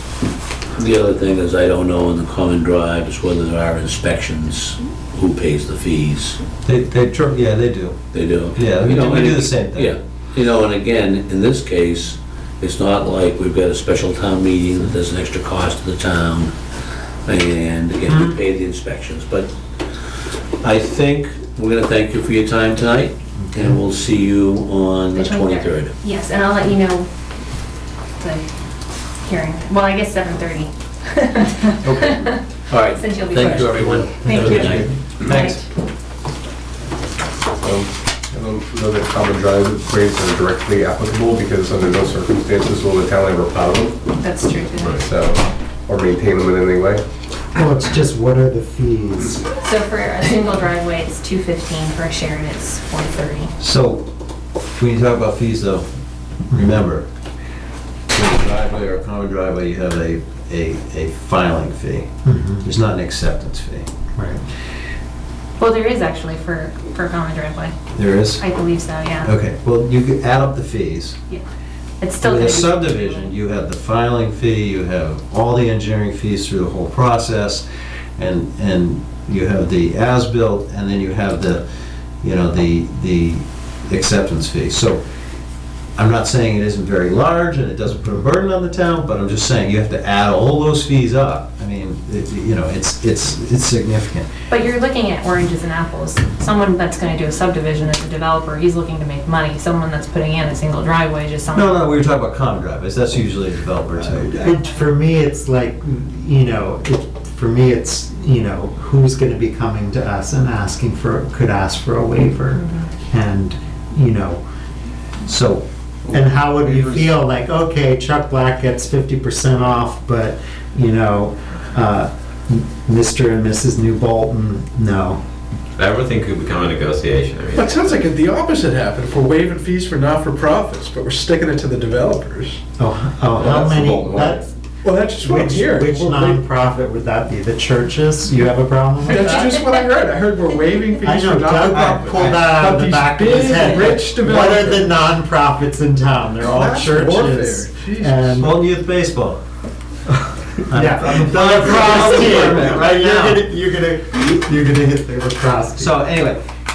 The other thing is, I don't know in the common drive is whether there are inspections, who pays the fees, They, they, tr- yeah, they do. they do. Yeah, we You know, do- we and- do the same thing. Yeah, you know, and again, in this case, it's not like we've got a special town meeting that there's an extra cost to the town, and again, we pay the inspections, but I think we're gonna thank you for your time tonight, and we'll see you on the The 23rd. Yes, and I'll let you know the hearing. Well, I guess seven thirty. Okay. All right, Since you'll be thank first. you, everyone. Thank Have a good you. night. Thanks. Um, I don't know that common driveways are directly applicable, because under no circumstances will the town ever plow them, That's true. so, or maintain them in any way. Well, it's just what are the fees? So for a single driveway, it's two fifteen. For a shared, it's four thirty. So, when you talk about fees though, remember, with a driveway or a common driveway, you have a, a, a filing fee. Mhm, There's not an acceptance fee. Right. Well, there is actually for, for a common driveway. There is? I believe so, yeah. Okay, well, you could add up the fees. It's still. gonna With a be- subdivision, you have the filing fee, you have all the engineering fees through the whole process, and, and you have the as-built, and then you have the, you know, the, the acceptance fee. So I'm not saying it isn't very large and it doesn't put a burden on the town, but I'm just saying you have to add all those fees up. I mean, it- you know, it's, it's, it's significant. But you're looking at oranges and apples. Someone that's gonna do a subdivision as a developer, he's looking to make money. Someone that's putting in a single driveway is just someone. No, no, we were talking about common driveways, that's usually a developer too. It, for me, it's like, you know, it, for me, it's, you know, who's gonna be coming to us and asking for, could ask for a waiver? Mm-hmm. And, you know, So, and how would we feel like, okay, Chuck Black gets fifty percent off, but, you know, uh, Mr. and Mrs. New Bolton, no. Everything could become a negotiation, I mean, That sounds like the opposite happened. If we're waiving fees for not-for-profits, but we're sticking it to the developers. Oh, oh, Well, how that's the many, Bolton way. that's, Well, that's just what I'm Which, hearing. which We're wa- nonprofit would that be? The churches? You have a problem with That's that? just what I heard. I heard we're waiving I fees for know Doug not-for-profits. pulled that out But of the these back of his big, head. rich What are the developers- nonprofits in town? They're all Class churches. warfare, Jesus. And Bolton Youth Baseball. yeah, I'm- the lacrosse team, right? Right now. You're gonna, you're gonna, you're gonna hit the lacrosse team. So anyway,